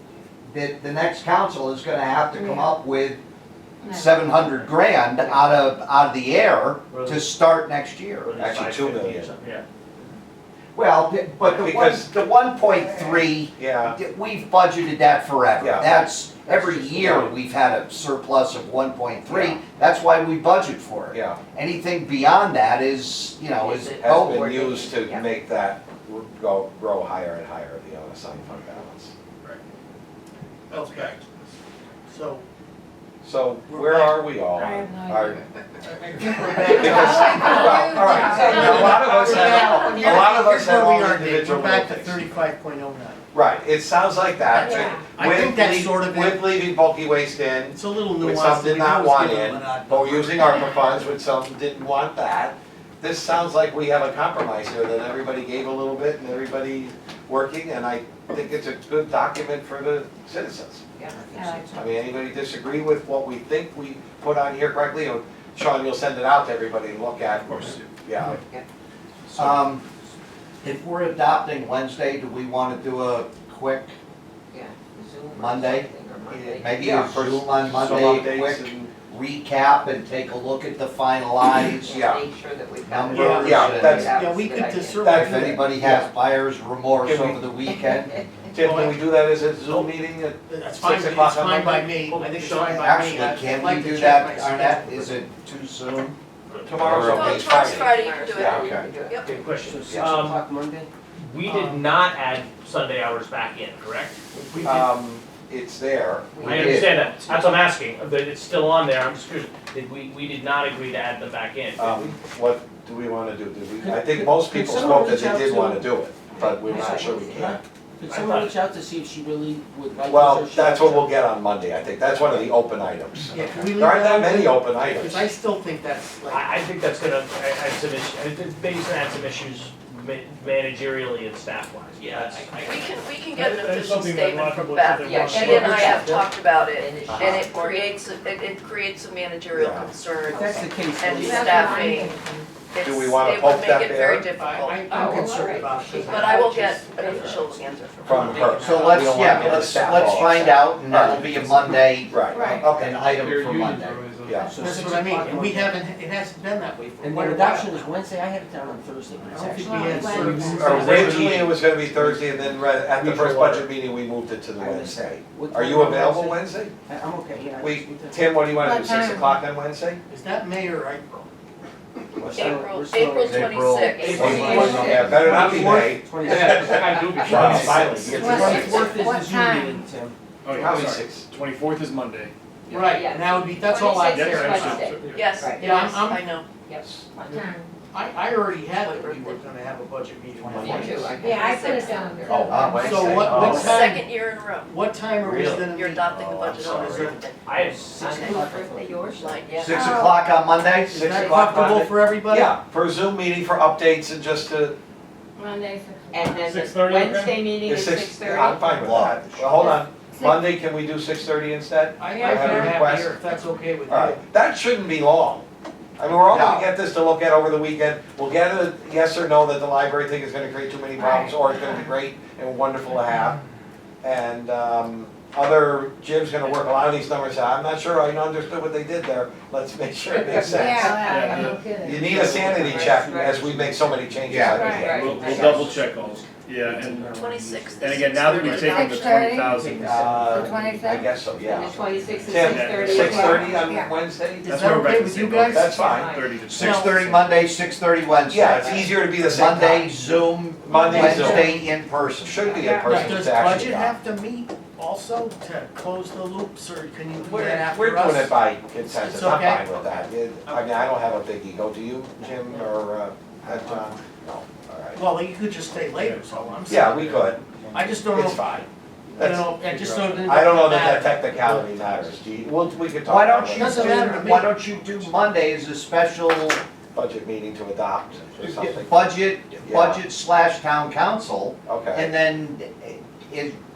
that the next council is gonna have to come Yeah. up with seven hundred grand out of, out of the air to start next year. Actually, two million. Yeah. Well, th- but the one, Because- the one point three, Yeah, we've budgeted that forever. Yeah. That's, every That's just- year, we've had a surplus of one point Yeah. three, that's why we budget for it. yeah, Anything beyond that is, you know, is, Is it- has oh, been Forward. used Yeah. to make that r- go, grow higher and higher, the unassigned fund balance. Okay, so. So We're where back. are we all? I have no idea. Are- Because- well, all right, a lot of us have, a lot of us Here's where have we all are, Dave. individual We're back to things. thirty-five point oh nine. Right, it sounds like that. Yeah. but I think with that's lea- sort of it. With leaving bulky waste in, It's a little with nuanced. some We did not always want give them in, an odd but number. we're using ARPA funds with some didn't want that. This sounds like we have a compromise here, that everybody gave a little bit and everybody working, and I think it's a good document for the citizens. I mean, anybody disagree with what we think we put on here correctly, or Sean, you'll send it out to everybody and look at. Of course. Yeah, Um, if we're adopting Wednesday, do we wanna do a quick, Monday? maybe Yeah, a for Zoom on some Monday, updates quick and, recap and take a look at the finalized? Yeah. Make sure that we've got. Numbers and. Yeah, that's- Yeah, we could just sort That's If of, anybody has Yeah. buyer's remorse Can we- over the weekend, Tim, can we do that as a Zoom meeting at that's fine, Six it's o'clock on fine by Monday? me, I think it's Actually, fine by actually, me. I'd can like we to do check that, my Arnett, schedule. is it too soon? tomorrow's Well, okay, it's tomorrow's Friday? Friday, you can do it. Yeah, okay. Yep. Okay, question. Yeah. Um, Monday? we did Um, not add Sunday hours back in, correct? We did- Um, it's there. I understand that, that's what I'm asking, but it's still on there, I'm just curious, did we, we did not agree to add them back in. did Um, we? what do we wanna do? Did we, I think most people spoke that they did wanna do it, but we're not sure we can. Did someone reach out to see if she really would like this? Well, or she- that's what we'll get on Monday, I think. That's one of the open items. Yeah, can we leave There aren't that that many open Because items. I still think that's Ah, like, I, I think that's gonna, I, I have some issues, I think Basin had some issues ma- managerially and staff wise. Yeah, I- We can, we can get an That- that's official something that statement Roger from looks Beth, at yeah, once. she and I have Yeah. talked about it, And it and should- it creates, a- it, it creates a managerial Yeah. concern. If that's the case, And then- staffing. Do we It's- wanna It would poke that make it bear? very I, difficult, I'm Oh, concerned alright. about it. 'cause but I will just- get an official answer from her. From her. So We let's, don't wanna yeah, get the let's, staff let's all find upset. out, and that'll be a Monday, Right, Right. an okay, item for Monday. yeah. So That's six what I mean, o'clock and we on- haven't, it hasn't been that way for And quite the a while adoption is now. Wednesday, I have it down on Thursday, but I it's don't think we actually. had sort of- Originally, it was gonna be Thursday, and then right at the Usual first order. budget meeting, we moved it to the I missed that. Wednesday. What Are time you on available Wednesday? Wednesday? I- I'm okay, yeah. I We, just- Tim, what do you wanna do, What six time? o'clock on Wednesday? Is that May or April? What's that? April, We're slow. April April. twenty-sixth. April. Yeah, better not be May. Twenty-sixth. Wow, silent. You get to- What- Twenty-fourth is the what Zoom time? meeting, Tim. Probably six. Twenty-fourth is Monday. Right, and that would be, that's all I. Yes, I understand. Yes, Right. Yeah, I'm- yes, I'm- I know. Yes. I, I already had it, we were gonna have a budget meeting. on Me Wednesday. too, Yeah, I put it down there. Oh, on Wednesday. So what- Oh. what's that? Second year in a row, What time are we Really? gonna you're meet? adopting the Oh, I'm budget on sorry. reserve. I have six, Like, yeah. Six o'clock on Monday? Is Six that o'clock comfortable Monday? for everybody? Yeah, for a Zoom meeting for updates and just to, Monday, six And then Six thirty, okay? Wednesday meeting is is six, six I'm thirty? fine with that. Well, hold on, Monday, can we do six thirty instead? I, I Yeah, have sure. it Request. here, if that's okay with you. Alright, that shouldn't be long. I mean, we're all No. gonna get this to look at over the weekend, we'll get a yes or no that the library thing is gonna create too many problems, or it's gonna be great and wonderful to have. And, um, other, Jim's gonna work a lot of these numbers out, I'm not sure I understood what they did there, let's make sure it makes sense. Yeah, I- I'm good. You need a sanity check as we make so many changes every Right, day. right. We'll, we'll double check all, yeah, and, Twenty-sixth. and again, now that we've taken the Six twenty thirty? thousand, Uh, The 26th? I guess so, And the yeah. twenty-sixth and Tim, six thirty. Six thirty on Wednesday? Is That's that where we're back okay to with the you same boat. guys? That's fine. thirty to six. Six thirty Monday, six thirty Wednesday. Yeah, it's easier to be the same time. Monday Zoom, Monday, Zoom. Wednesday in person. Should be a Now, person Does that's actually. budget have to meet also to close the loops, or can you do We're, that after we're us? doing it by consensus, It's I'm okay. fine with that. It- I mean, I don't have a big ego, do you, Jim, or, uh, uh, John? No, all right. Well, you could just stay later, so I'm Yeah, saying, we could, I just don't know, it's if- I fine. don't That's, know, I just don't. I don't know that that technicality matters, do you, well, we could talk Why about don't you it, Doesn't matter to do, me. why don't you do Monday as a special budget meeting to adopt or something, budget, Yeah. budget slash town council? okay. And then it,